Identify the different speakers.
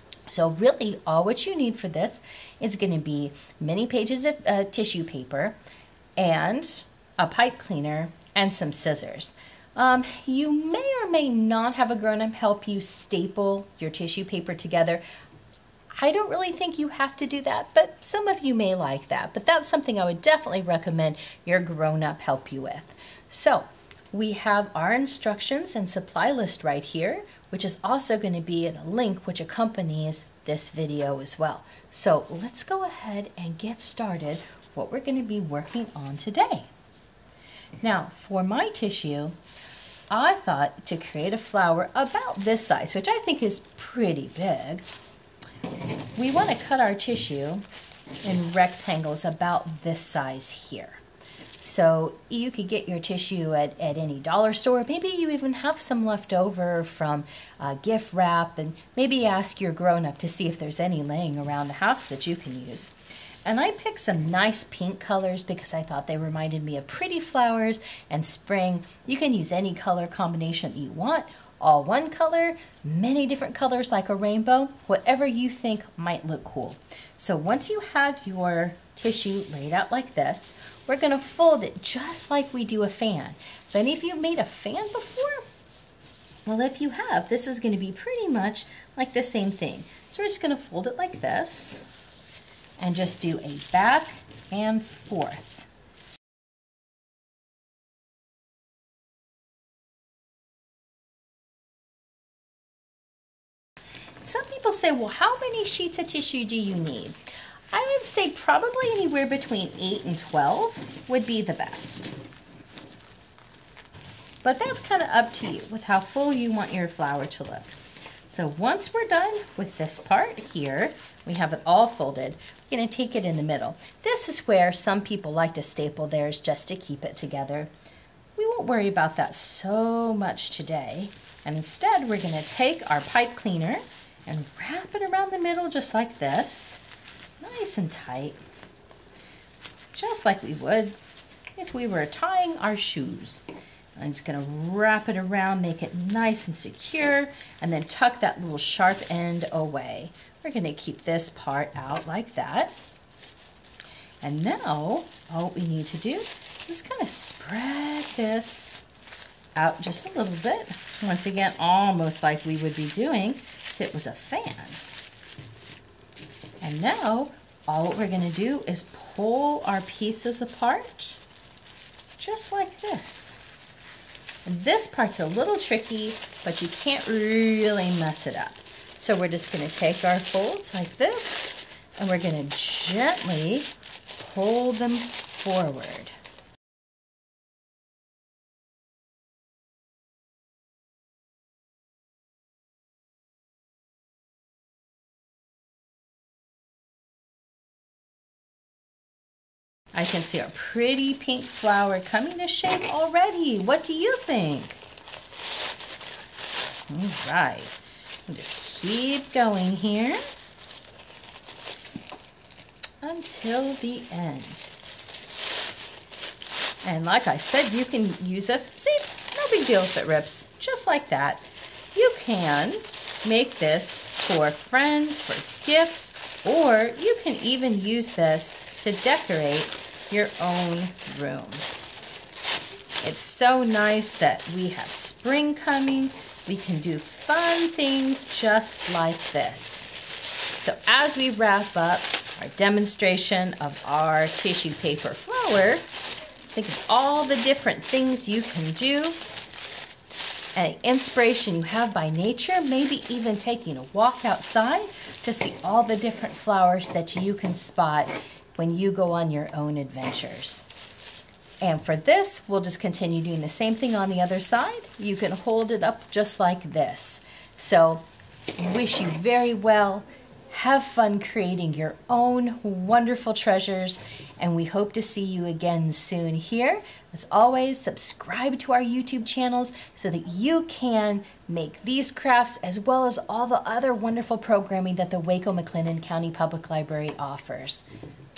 Speaker 1: So really all what you need for this is going to be many pages of uh, tissue paper and a pipe cleaner and some scissors. Um, you may or may not have a grown-up help you staple your tissue paper together. I don't really think you have to do that, but some of you may like that. But that's something I would definitely recommend your grown-up help you with. So we have our instructions and supply list right here, which is also going to be in a link which accompanies this video as well. So let's go ahead and get started what we're going to be working on today. Now, for my tissue, I thought to create a flower about this size, which I think is pretty big, we want to cut our tissue in rectangles about this size here. So you could get your tissue at, at any dollar store. Maybe you even have some left over from uh, gift wrap and maybe ask your grown-up to see if there's any laying around the house that you can use. And I picked some nice pink colors because I thought they reminded me of pretty flowers and spring. You can use any color combination that you want all one color, many different colors like a rainbow, whatever you think might look cool. So once you have your tissue laid out like this, we're going to fold it just like we do a fan. If any of you made a fan before? Well, if you have, this is going to be pretty much like the same thing. So we're just going to fold it like this and just do a back and forth. Some people say, well, how many sheets of tissue do you need? I would say probably anywhere between 8 and 12 would be the best. But that's kind of up to you with how full you want your flower to look. So once we're done with this part here, we have it all folded, we're going to take it in the middle. This is where some people like to staple theirs just to keep it together. We won't worry about that so much today. And instead, we're going to take our pipe cleaner and wrap it around the middle just like this, nice and tight, just like we would if we were tying our shoes. I'm just gonna wrap it around, make it nice and secure, and then tuck that little sharp end away. We're gonna keep this part out like that. And now, all we need to do is kind of spread this out just a little bit. Once again, almost like we would be doing it was a fan. And now all we're going to do is pull our pieces apart just like this. And this part's a little tricky, but you can't really mess it up. So we're just going to take our folds like this, and we're going to gently pull them forward. I can see our pretty pink flower coming to shape already. What do you think? All right. We'll just keep going here until the end. And like I said, you can use this. See, no big deal if it rips. Just like that. You can make this for friends, for gifts, or you can even use this to decorate your own room. It's so nice that we have spring coming. We can do fun things just like this. So as we wrap up our demonstration of our tissue paper flower, think of all the different things you can do and inspiration you have by nature, maybe even taking a walk outside to see all the different flowers that you can spot when you go on your own adventures. And for this, we'll just continue doing the same thing on the other side. You can hold it up just like this. So wish you very well. Have fun creating your own wonderful treasures, and we hope to see you again soon here. As always, subscribe to our YouTube channels so that you can make these crafts as well as all the other wonderful programming that the Waco McLennan County Public Library offers.